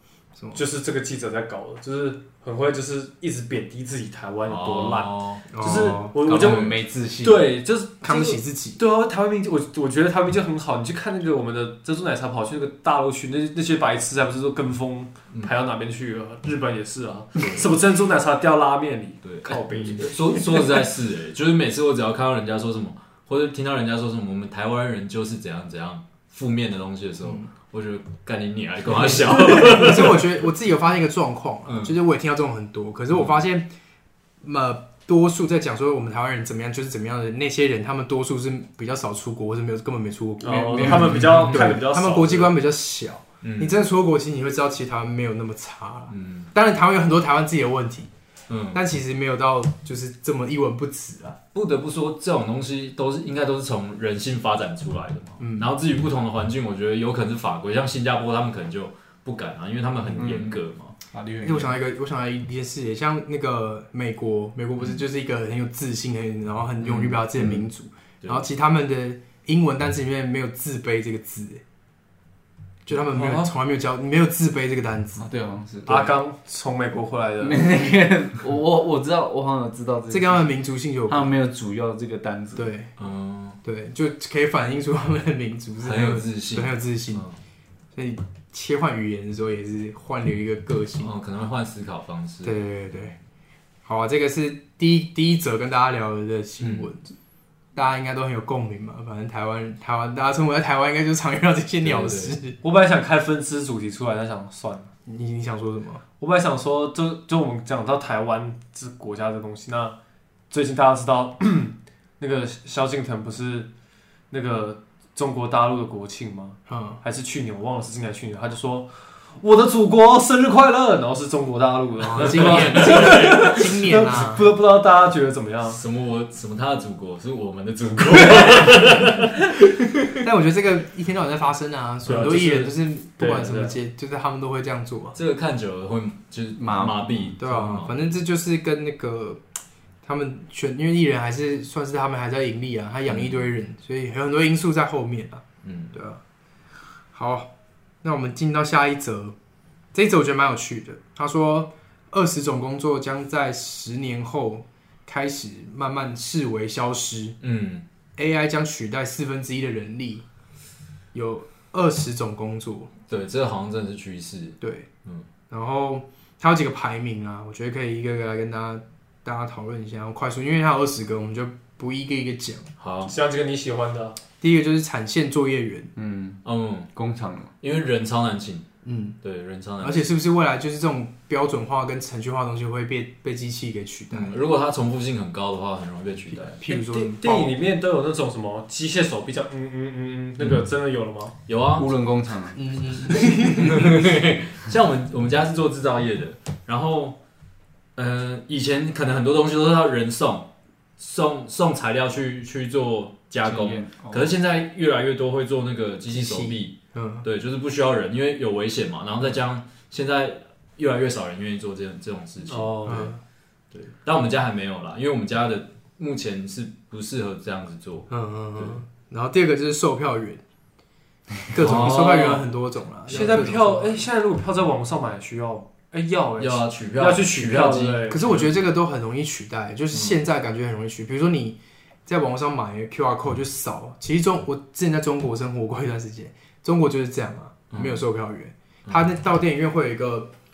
什么，就是这个记者在搞的，就是很会就是一直贬低自己台湾有多烂，哦就是哦我搞我得就我们没自信。，对，就是看不起就是自己。对啊，台湾明我我觉得台湾明星很好，你去看那个我们的珍珠奶茶跑去那个大陆去，那那些白痴还不是说跟风嗯排到哪边去啊？日本也是啊，什么珍珠奶茶掉拉面里，嗯对，哎靠北。说说实在是哎、就是每次我只要看到人家说什么，或者听到人家说什么，我们台湾人就是怎样怎样负面的东西的时候，我觉得干你你还跟我笑， 其实我觉得我自己有发现一个状况啊、嗯就是我也听到这种很多，可是我发现，呃，多数在讲说我们台湾人怎么样，就是怎么样的那些人，他们多数是比较少出国，或者没有根本没出过国，哦没有他们比较对看的比较少，他们国际观比较小。你嗯真的出国，其实你会知道，其实台湾没有那么差啦。嗯当然，台湾有很多台湾自己的问题，嗯，但其实没有到就是这么一文不值啊。不得不说这种东西都是应该都是从人性发展出来的嘛，嗯然后至于不同的环境，我觉得有可能是法规，像新加坡他们可能就不敢啊，因为他们嗯很严格嘛，法律因为我想到一个，我想到一件事情，像那个美国，美国不是就是一个很有自信、很然后很勇于表达自己的民族，对然后其实他们的英文单词里面没有自卑这个字，欸就他们没有哦从来没有教没有自卑这个单词，啊，对，好像是阿刚从美国回来的，那个，我我我知道，我好像有知道这个，这跟他们的民族性就有他关。们没有主要这个单子。对嗯，对，就可以反映出他们的民族是很有自信对，很有自信。嗯所以切换语言的时候也是换了一个个性。哦，可能会换思考方式，对对对对，好啊，这个是第一第一则跟大家聊的新闻，大家应该都很有共鸣嘛。反正台湾台湾大家生活在台湾，应该就常遇到这些鸟事。我本来想开分支主题出来，但想算了。你你想说什么？我本来想说，就就我们讲到台湾这国家的东西，那最近大家知道 那个萧敬腾不是那个中国大陆的国庆吗？嗯，还是去年我忘了是今年还是去年，他就说我的祖国生日快乐，然后是中国大陆的，那今年啊今年今年哦 啊，不不知道大家觉得怎么样？啊什么我什么他的祖国是我们的祖 国，但我觉得这个一天到晚在发生啊，对啊很多艺人就是不对管什么对节，就是他们都会这样做啊。这个看久了会就是麻麻痹，对啊，反正这就是跟那个他们选，因为艺人还是算是他们还在盈利啊，他养一堆人，所以有很多因素在后面啊。嗯，对啊。好，那我们进到下一则，这一则我觉得蛮有趣的。他说，二十种工作将在十年后开始慢慢视为消失嗯，AI 将取代四分之一的人力，有二十种工作，，对，这个好像真的是趋势。对，嗯。然后它有几个排名啊，我觉得可以一个一个来跟大家大家讨论一下，然后快速，因为它有二十个，我们就不一个一个讲。好，像这个你喜欢的，第一个就是产线作业员，嗯，嗯，工厂啊嘛因为人超难请，嗯，对，人超难而且是不是未来就是这种标准化跟程序化的东西会被被机器给取代请。？嗯如果它重复性很高的话，很容易被取代。譬如说电电影里面都有那种什么机械手臂叫嗯嗯嗯嗯，那个真的有了吗？有啊，无人工厂啊，嗯嗯， 像我们我们家是做制造业的，然后，呃，以前可能很多东西都是要人送送送材料去去做加工，哦可是现在越来越多会做那个机器手臂，嗯，对，就是不需要人，因为有危险嘛。然后再加上现在越来越少人愿意做这种这种事情。哦嗯对，但我们家还没有啦，因为我们家的目前是不适合这样子做。嗯嗯嗯。然后第二个就是售票员，各种售票员有很多种啦。现在有各种票售哎、现在如果票在网络上买需要哎、要哎、要啊取票要去取票机之，类的可是我觉得这个都很容易取代，就是现在感觉很容易取，比如说你在网络上买 QR code 就扫，其实中我之前在中国生活过一段时间，中国就是这样啊，嗯没有售票员，他那到电影院会有一个